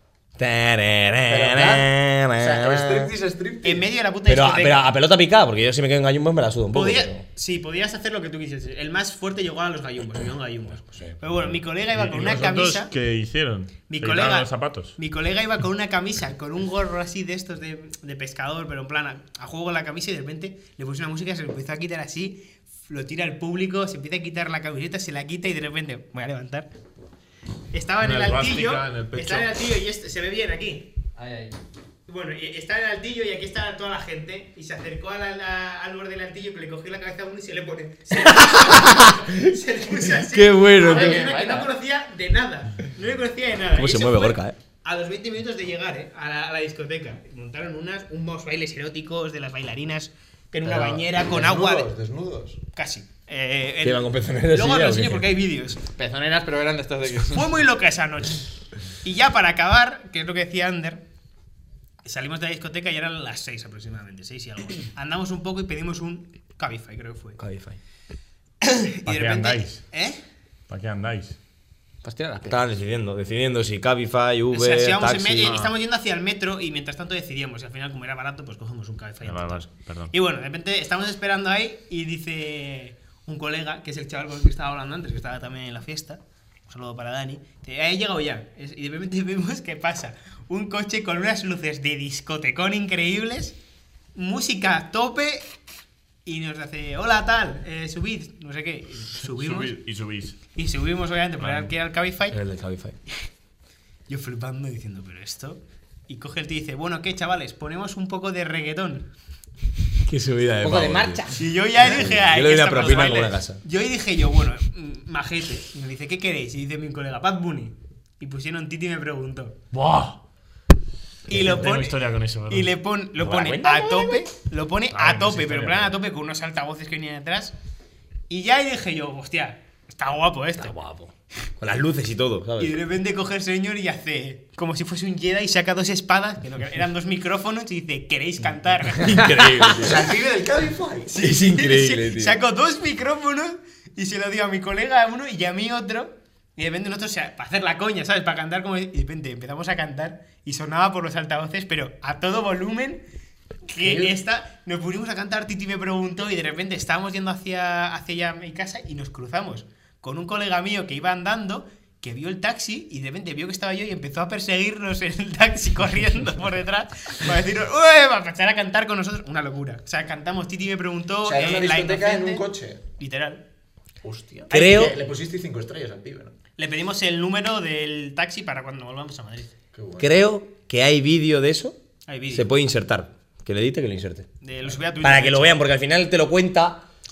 Pero, en plan, o sea, striptease, En medio striptease. de la puta Pero a, discoteca. pero a pelota picada, porque yo si me quedo en gallumbos me la sudo un poco. Podía- pero- sí, podías hacer lo que tú quisieses. El más fuerte llegó a los gallumbos, y no gallumbos. Pues, Sí. Pero bueno, mi colega ¿Y iba con una los otros camisa. qué hicieron? Mi ¿Se quitaron colega, los zapatos? mi colega iba con una camisa, con un gorro así de estos de, de pescador, pero en plan a, a juego con la camisa y de repente le puse una música, se lo empezó a quitar así, lo tira al público, se empieza a quitar la camiseta, se la quita y de repente, voy a levantar. Estaba en Una el altillo, esvástica en el pecho. estaba en el altillo y este- se ve bien aquí. Ahí, ahí. Bueno, y estaba en el altillo y aquí estaba toda la gente y se acercó a la- la- al borde del altillo que le cogió la cabeza a uno y se le pone. Se le, se le puso así. Qué bueno, Ahora, tío. que no- que no conocía de nada. No le conocía de nada. Cómo Y se eso mueve fue Gorka, eh. A los 20 minutos de llegar, eh, a la, a la discoteca. Montaron unas, unos bailes eróticos de las bailarinas en una Pero bañera con desnudos, agua. Desnudos. Casi. Eh, el- ¿Qué, iban con pezoneras Luego y ya, os lo o qué? enseño porque hay vídeos. Pezoneras, pero eran de estas de que Fue muy loca esa noche. Y ya para acabar, que es lo que decía Ander, salimos de la discoteca y eran las 6 aproximadamente, 6 y algo. Andamos un poco y pedimos un Cabify, creo que fue. Cabify. Y ¿Para de qué repente, andáis? ¿eh? ¿Para qué andáis? Para tirar las piernas. Estaban decidiendo, decidiendo si Cabify, Uber, O sea, si vamos en taxi. Ah. me- estamos yendo hacia el metro y mientras tanto decidíamos. Y al final, como era barato, pues cogemos un Cabify. Ah, entre vale, todos. vale, perdón. Y bueno, de repente estamos esperando ahí y dice un colega, que es el chaval con el que estaba hablando antes, que estaba también en la fiesta. Un saludo para Dani. Dice, "Ah, he llegado ya. Es- Y de repente vemos que pasa un coche con unas luces de discotecón increíbles, música a tope y nos hace, hola tal, eh, subid, no sé qué. Y Subimos Subid- y subís. y subimos obviamente para Vale. Eh, que era el Cabify. En el del Cabify. Yo flipando diciendo, pero esto. Y coge el tío y dice, bueno, ¿qué chavales? Ponemos un poco de reggaetón. Qué subida de Un poco de pavo, marcha. Y yo ya dije, "Ah, ay, Yo le doy que una estamos propina bailes". como una casa. Yo ahí dije yo, bueno, mm, majete. Y me dice, ¿qué queréis? Y dice mi colega, Pat Bunny. Y pusieron Titi y me preguntó. ¡Buah! Y lo Tengo pone. historia con eso, Y le pon, lo Bueno, pone cuéntame, a tope, lo pone Claro, no a es tope, pero en historia, plan a pero- tope con unos altavoces que venían detrás. Y ya ahí dije yo, hostia, está guapo este. Está guapo. Con las luces y todo, Y de ¿sabes? repente coge el señor y hace como si fuese un Jedi y saca dos espadas, que no, que eran dos micrófonos, y dice, ¿queréis cantar? Increíble, O sea, el pibe del Cabify. tío. Es increíble, Se- tío. Saco dos micrófonos y se lo dio a mi colega uno y a mí otro. Y de repente nosotros, o sea, para hacer la coña, ¿sabes? Para cantar como... Y de repente empezamos a cantar y sonaba por los altavoces, pero a todo volumen. Que esta, nos pusimos a cantar, Titi me preguntó y de repente estábamos yendo hacia, hacia ya mi casa y nos cruzamos con un colega mío que iba andando, que vio el taxi y de repente vio que estaba yo y empezó a perseguirnos en el taxi corriendo por detrás para decirnos, ¡Ué! Para empezar a cantar con nosotros. Una locura. O sea, cantamos, Titi me preguntó, O sea, era eh, una La discoteca en Inocente. un coche. Literal. Hostia. Creo- Le, le pusiste cinco estrellas al pibe, ¿no? Le pedimos el número del taxi para cuando volvamos a Madrid. Qué bueno. Creo que hay vídeo de eso. Hay vídeo. Se puede insertar. Que le edite, que lo inserte. De- lo subí a Twitter, Para de que lo hecho. vean, porque al final te lo cuenta.